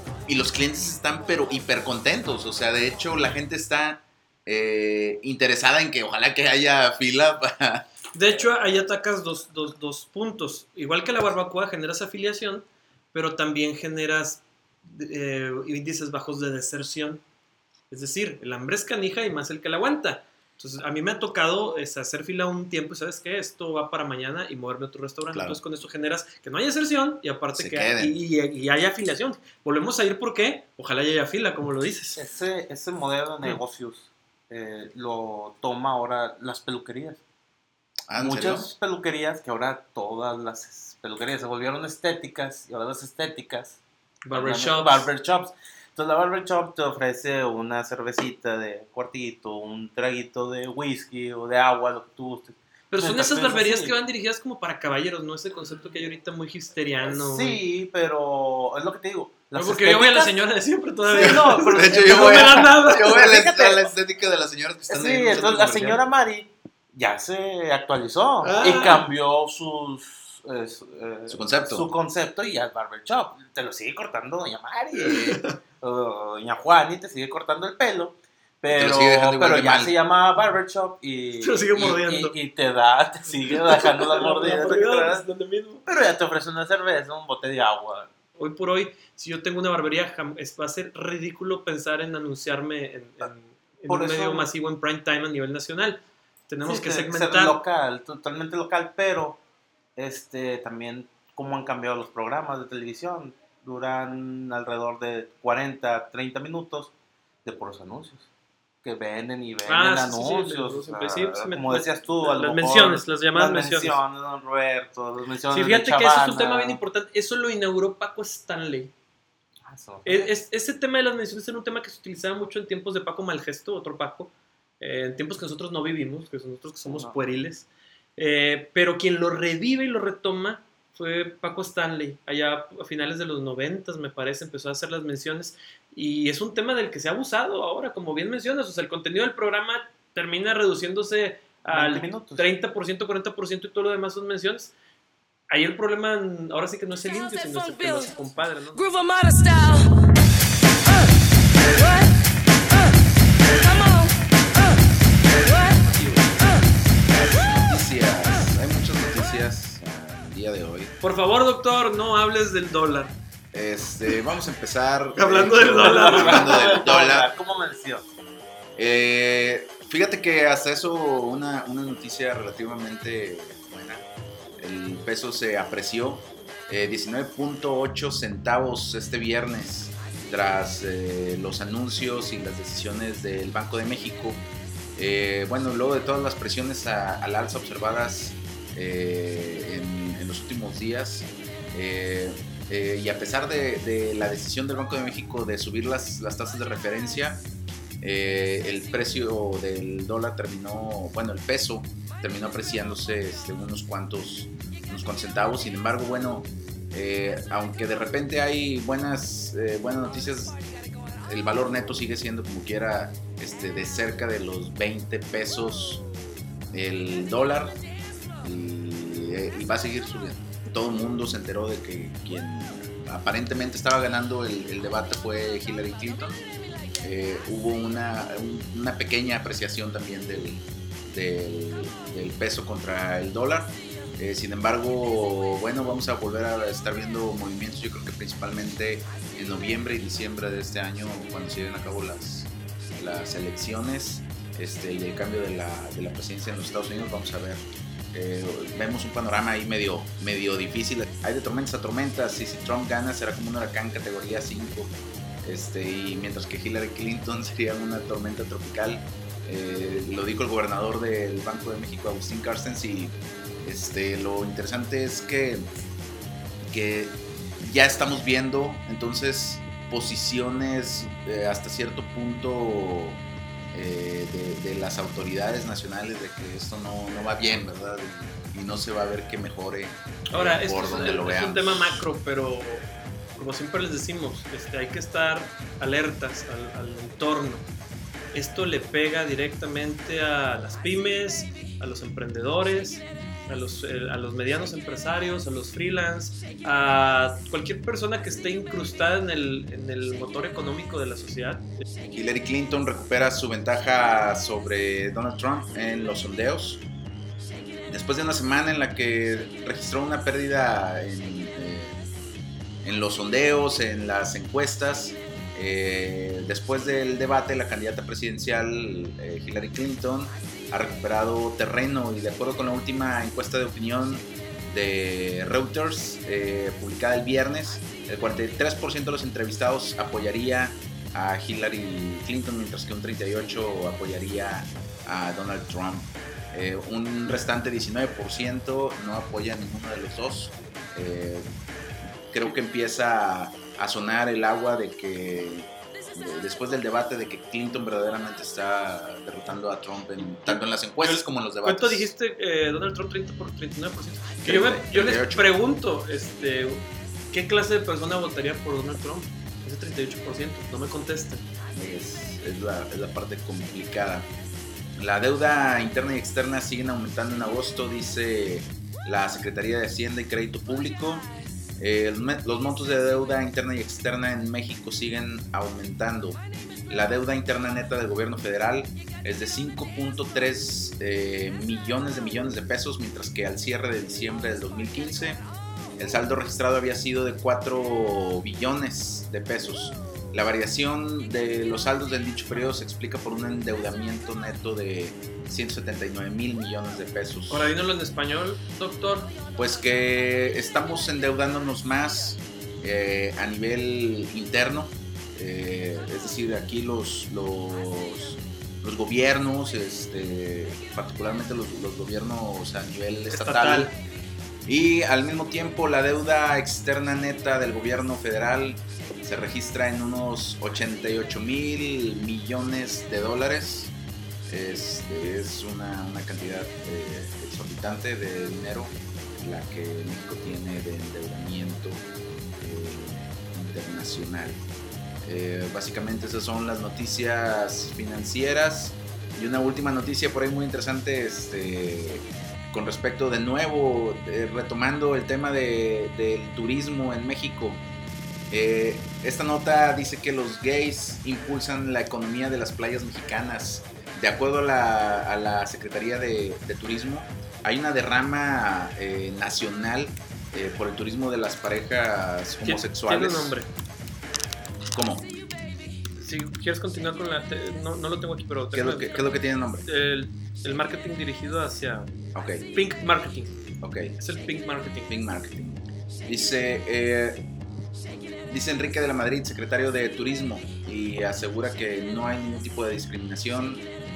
y los clientes están pero hiper contentos. O sea, de hecho, la gente está eh, interesada en que ojalá que haya fila para... De hecho, ahí atacas dos, dos, dos puntos. Igual que la barbacoa, generas afiliación, pero también generas eh, índices bajos de deserción. Es decir, el hambre es canija y más el que la aguanta. Entonces, a mí me ha tocado es, hacer fila un tiempo y sabes qué, esto va para mañana y moverme a otro restaurante. Claro. Entonces, con eso generas que no haya deserción y aparte Se que queden. y, y- y haya afiliación. Volvemos a ir porque ojalá ya haya fila, como lo dices. Ese, ese modelo de negocios eh, lo toma ahora las peluquerías. Ah, ¿en Muchas serio? peluquerías que ahora todas las peluquerías se volvieron estéticas y ahora las estéticas Barbershops. Barbershops. Entonces la barbershop te ofrece una cervecita de cuartito, un traguito de whisky o de agua, lo que tú gustes. Pero son esas barberías así. que van dirigidas como para caballeros, ¿no? Ese concepto que hay ahorita muy histeriano. Sí, pero es lo que te digo. No, porque yo voy a la estéticas- señora de siempre todavía. Sí, no, pero De hecho, yo no voy me a, da nada. yo voy a la, a la estética de las señoras que están Sí, ahí entonces la señora Mari ya se actualizó Ah. y cambió sus, eh, su, Su concepto. Su concepto y ya es barbershop. Te lo sigue cortando Doña Mari. o Doña Juan y te sigue cortando el pelo. Te lo Pero, sigue dejando igual pero ya mal. se llama barbershop y, Te lo sigue y- mordiendo. y, y te da, te sigue dejando las La- la mordidas. Pero ya te ofrece una cerveza, un bote de agua. Hoy por hoy, si yo tengo una barbería, va a ser ridículo pensar en anunciarme en, en- en Por un eso- medio masivo en prime time a nivel nacional. Tenemos Sí, que ser- ser segmentar. local, totalmente local, pero este también cómo han cambiado los programas de televisión. Duran alrededor de 40, 30 minutos de puros anuncios. Que venden y venden Ah, sí, sí, sí, anuncios. sí, sí, me- como decías tú, a las mejor menciones, las llamadas las menciones. menciones, don Roberto, las menciones Sí, de fíjate que ese es un tema bien importante. Eso lo inauguró Paco Stanley. Ah. Es- es- ese tema de las menciones era un tema que se utilizaba mucho en tiempos de Paco Malgesto, otro Paco, eh, en tiempos que nosotros no vivimos, que nosotros que somos No. pueriles. Eh, pero quien lo revive y lo retoma fue Paco Stanley, allá a finales de los noventas, me parece, empezó a hacer las menciones. Y es un tema del que se ha abusado ahora, como bien mencionas. O sea, el contenido del programa termina reduciéndose al 20 minutos. 30%, 40% y todo lo demás son menciones. Ahí el problema ahora sí que no es el indio, sino es el que compadre, ¿no? Día de hoy. Por favor, doctor, no hables del dólar. Este, vamos a empezar. Hablando de del dólar. Hablando del dólar. ¿Cómo mención? Eh, fíjate que hasta eso una, una noticia relativamente buena. El peso se apreció eh, 19.8 centavos este viernes tras eh, los anuncios y las decisiones del Banco de México. Eh, bueno, luego de todas las presiones al alza observadas eh, en, en los últimos días, eh, eh, y a pesar de, de la decisión del Banco de México de subir las, las tasas de referencia, eh, el precio del dólar terminó, bueno, el peso terminó apreciándose este, unos cuantos, unos cuantos centavos. Sin embargo, bueno, eh, aunque de repente hay buenas, eh, buenas noticias, el valor neto sigue siendo como quiera este, de cerca de los 20 pesos el dólar y, eh, y va a seguir subiendo. Todo el mundo se enteró de que quien aparentemente estaba ganando el, debate fue Hillary Clinton. Eh, hubo una, un- una pequeña apreciación también del, del, peso contra el dólar. Eh, sin embargo, bueno, vamos a volver a estar viendo movimientos, yo creo que principalmente en noviembre y diciembre de este año, cuando se lleven a cabo las, las elecciones este, el cambio de la, de la presidencia en los Estados Unidos, vamos a ver Eh, vemos un panorama ahí medio, medio difícil. Hay de tormentas a tormentas y si Trump gana será como un huracán categoría 5. Este, y mientras que Hillary Clinton sería una tormenta tropical. Eh, lo dijo el gobernador del Banco de México, Agustín Carstens, y este, lo interesante es que, que ya estamos viendo entonces posiciones eh, hasta cierto punto eh, de, de las autoridades nacionales de que esto no, no va bien, ¿verdad? Y, y no se va a ver que mejore Ahora, eh, esto por es, donde un- lo es veamos. un tema macro, pero como siempre les decimos, este, hay que estar alertas al, al entorno. Esto le pega directamente a las pymes, a los emprendedores, a los, eh, a los medianos empresarios, a los freelance, a cualquier persona que esté incrustada en el, en el motor económico de la sociedad. Hillary Clinton recupera su ventaja sobre Donald Trump en los sondeos. Después de una semana en la que registró una pérdida en, eh, en los sondeos, en las encuestas, eh, después del debate, la candidata presidencial eh, Hillary Clinton ha recuperado terreno y de acuerdo con la última encuesta de opinión de Reuters, eh, publicada el viernes, el 43% de los entrevistados apoyaría a Hillary Clinton, mientras que un 38% apoyaría a Donald Trump. Eh, un restante 19% no apoya a ninguno de los dos. Eh, creo que empieza a sonar el agua de que después del debate de que Clinton verdaderamente está derrotando a Trump en- tanto en las encuestas como en los debates. ¿Cuánto dijiste eh, Donald Trump 30 por 39%? Que yo, me- yo les 38. pregunto, este, ¿qué clase de persona votaría por Donald Trump? Ese 38%, no me contesten. es, es la, es la parte complicada. La deuda interna y externa siguen aumentando en agosto, dice la Secretaría de Hacienda y Crédito Público. Eh, los montos de deuda interna y externa en México siguen aumentando. La deuda interna neta del gobierno federal es de 5.3 eh, millones de millones de pesos, mientras que al cierre de diciembre del 2015 el saldo registrado había sido de 4 billones de pesos. La variación de los saldos del dicho periodo se explica por un endeudamiento neto de 179 mil millones de pesos. Ahora, dínoslo en español, doctor. Pues que estamos endeudándonos más eh, a nivel interno, eh, es decir, aquí los, los, los gobiernos, este, particularmente los, los gobiernos a nivel estatal, Estatal. y al mismo tiempo la deuda externa neta del gobierno federal se registra en unos 88 mil millones de dólares. Este, es una, una cantidad eh, exorbitante de dinero la que México tiene de endeudamiento eh, internacional. Eh, básicamente esas son las noticias financieras. Y una última noticia por ahí muy interesante este, con respecto de nuevo, retomando el tema de- del turismo en México. Esta nota dice que los gays impulsan la economía de las playas mexicanas. De acuerdo a la, a la Secretaría de, de Turismo, hay una derrama eh, nacional eh, por el turismo de las parejas homosexuales. Tiene un nombre. ¿Cómo? Si quieres continuar con la... te- no, no lo tengo aquí, pero... ¿Qué es, lo que, qué es lo que tiene nombre? El, el marketing dirigido hacia... Pink Marketing. ok. Es el Pink Marketing. Pink Marketing. Dice, eh, dice Enrique de la Madrid, secretario de Turismo, y asegura que no hay ningún tipo de discriminación